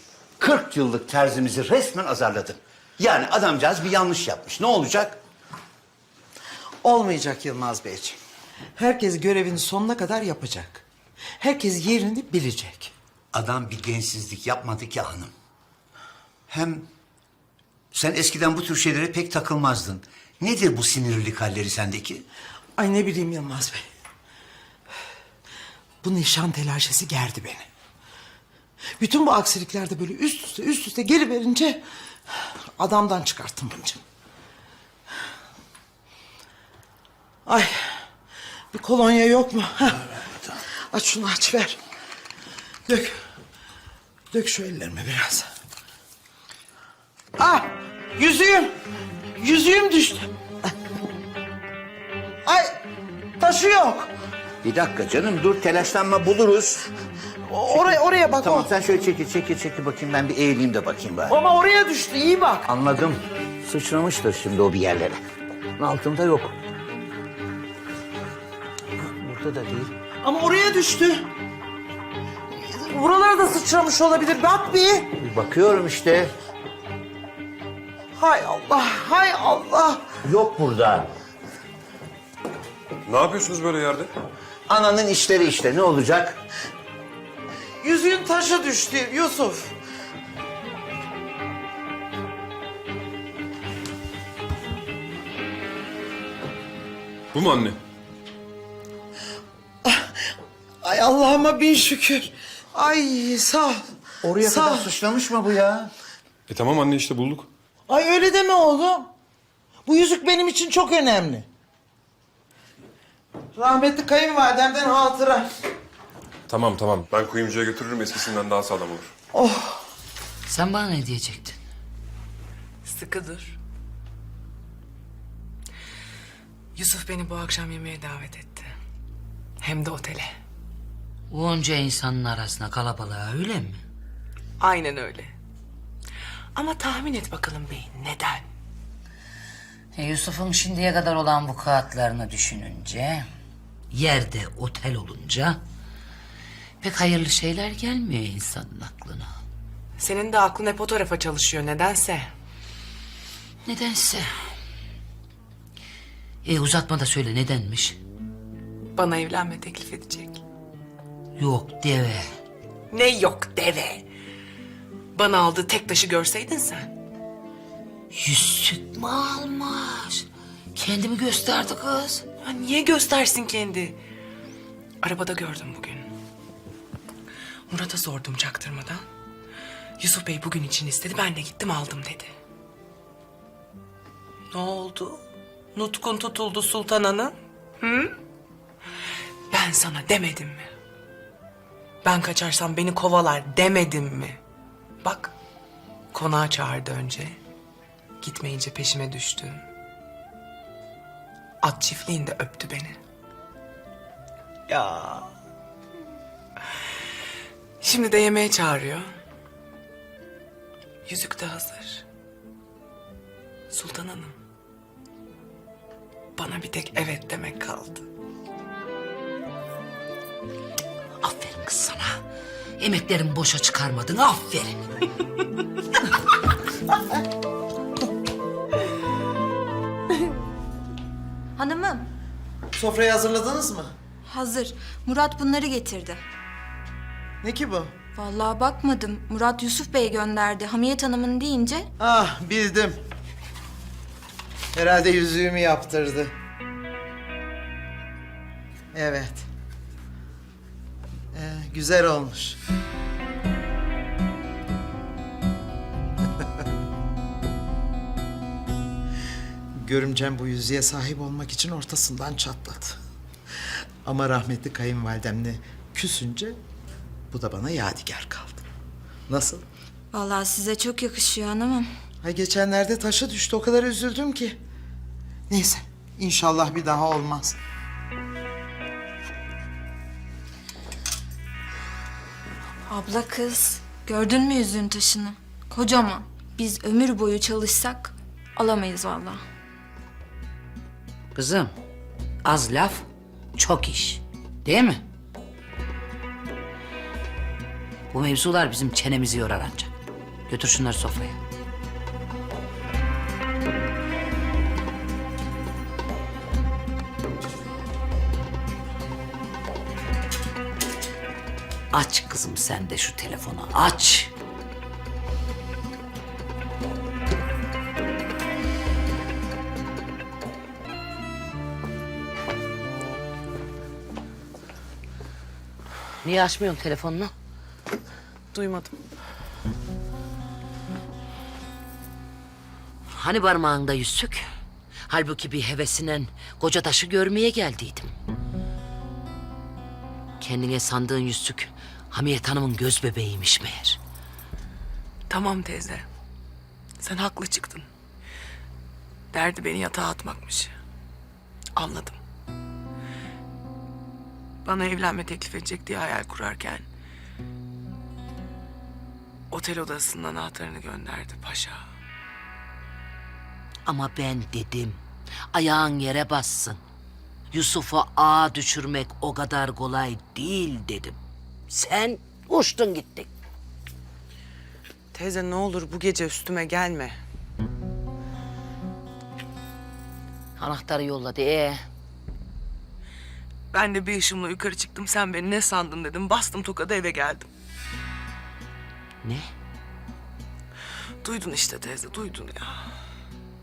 40 yıllık terzimizi resmen azarladın. Yani adamcağız bir yanlış yapmış. Ne olacak? Olmayacak Yılmaz Beyciğim. Herkes görevini sonuna kadar yapacak. Herkes yerini bilecek. Adam bir densizlik yapmadı ki hanım. Hem sen eskiden bu tür şeylere pek takılmazdın. Nedir bu sinirlilik halleri sendeki? Ay ne bileyim Yılmaz Bey. Bu nişan telaşesi gerdi beni. Bütün bu aksilikler de böyle üst üste üst üste geri verince adamdan çıkarttım bunca. Ay bir kolonya yok mu? Aç şunu aç ver. Dök. Dök şu ellerime biraz. Ah yüzüğüm. Yüzüğüm düştü. Ay taşı yok. Bir dakika canım dur telaşlanma buluruz. O- Oraya oraya bak. Tamam o. sen şöyle çekil çekil çekil bakayım ben bir eğileyim de bakayım bari. Ama oraya düştü iyi bak. Anladım. Sıçramıştır şimdi o bir yerlere. Altında yok. Burada da değil. Ama oraya düştü. Buralara da sıçramış olabilir. Bak bir. Bir bakıyorum işte. Hay Allah, hay Allah. Yok burada. Ne yapıyorsunuz böyle yerde? Ananın işleri işte ne olacak? Yüzüğün taşı düştü Yusuf. Bu mu anne? Ay Allah'ıma bin şükür. Ay sağ ol. Oraya sağ kadar ol. sıçramış mı bu ya? E tamam anne işte bulduk. Ay öyle deme oğlum. Bu yüzük benim için çok önemli. Rahmetli kayınvalidemden hatıra. Tamam tamam. Ben kuyumcuya götürürüm eskisinden daha sağlam olur. Sen bana ne diyecektin? Sıkı dur. Yusuf beni bu akşam yemeğe davet etti. Hem de otele. Onca insanın arasına kalabalığa öyle mi? Aynen öyle. Ama tahmin et bakalım bey neden? E, Yusuf'un şimdiye kadar olan bu kağıtlarını düşününce... ...yerde otel olunca... ...pek hayırlı şeyler gelmiyor insanın aklına. Senin de aklın hep o tarafa çalışıyor nedense. Nedense. E uzatma da söyle nedenmiş? Bana evlenme teklif edecek. Yok deve. Ne yok deve. Bana aldığı tek taşı görseydin sen. Yüzük mü almış? Kendimi gösterdi kız. Ya niye göstersin kendi? Arabada gördüm bugün. Murat'a sordum çaktırmadan. Yusuf Bey bugün için istedi. Ben de gittim aldım dedi. Ne oldu? Nutkun tutuldu Sultan Hanım. Hı? Ben sana demedim mi? Ben kaçarsam beni kovalar demedim mi? Bak konağa çağırdı önce. Gitmeyince peşime düştü. At çiftliğinde öptü beni. Ya. Şimdi de yemeğe çağırıyor. Yüzük de hazır. Sultan Hanım. Bana bir tek evet demek kaldı. Aferin kız sana. Emeklerin boşa çıkarmadın aferin. Hanımım, Sofrayı hazırladınız mı? hazır. Murat bunları getirdi. Ne ki bu? Vallahi bakmadım. Murat Yusuf Bey gönderdi. Hamiyet Hanım'ın deyince Ah bildim. Herhalde yüzüğümü yaptırdı. Evet. Ee, güzel olmuş. Görümcem bu yüzüğe sahip olmak için ortasından çatladı. Ama rahmetli kayınvalidemle küsünce bu da bana yadigar kaldı. Nasıl? vallahi size çok yakışıyor hanımım. Ay geçenlerde taşı düştü o kadar üzüldüm ki. Neyse inşallah bir daha olmaz. Abla kız, gördün mü yüzüğün taşını? Kocaman. Biz ömür boyu çalışsak alamayız vallahi. Kızım az laf çok iş. Değil mi? Bu mevzular bizim çenemizi yorar ancak. Götür şunları sofraya. Aç kızım sen de şu telefonu aç. Niye açmıyorsun telefonunu? Duymadım. Hani parmağında yüzük? Halbuki bir hevesinen koca taşı görmeye geldiydim. Kendine sandığın yüzük Hamiyet Hanım'ın göz bebeğiymiş meğer. Tamam teyze. Sen haklı çıktın. Derdi beni yatağa atmakmış. Anladım. Bana evlenme teklif edecek diye hayal kurarken... ...otel odasının anahtarını gönderdi paşa. Ama ben dedim, ayağın yere bassın. Yusuf'u ağa düşürmek o kadar kolay değil dedim. Sen uçtun gittin. Teyze ne olur bu gece üstüme gelme. Anahtarı yolladı. Ee, Ben de bir ışımla yukarı çıktım. Sen beni ne sandın dedim. Bastım tokadı eve geldim. Ne? Duydun işte teyze, duydun ya.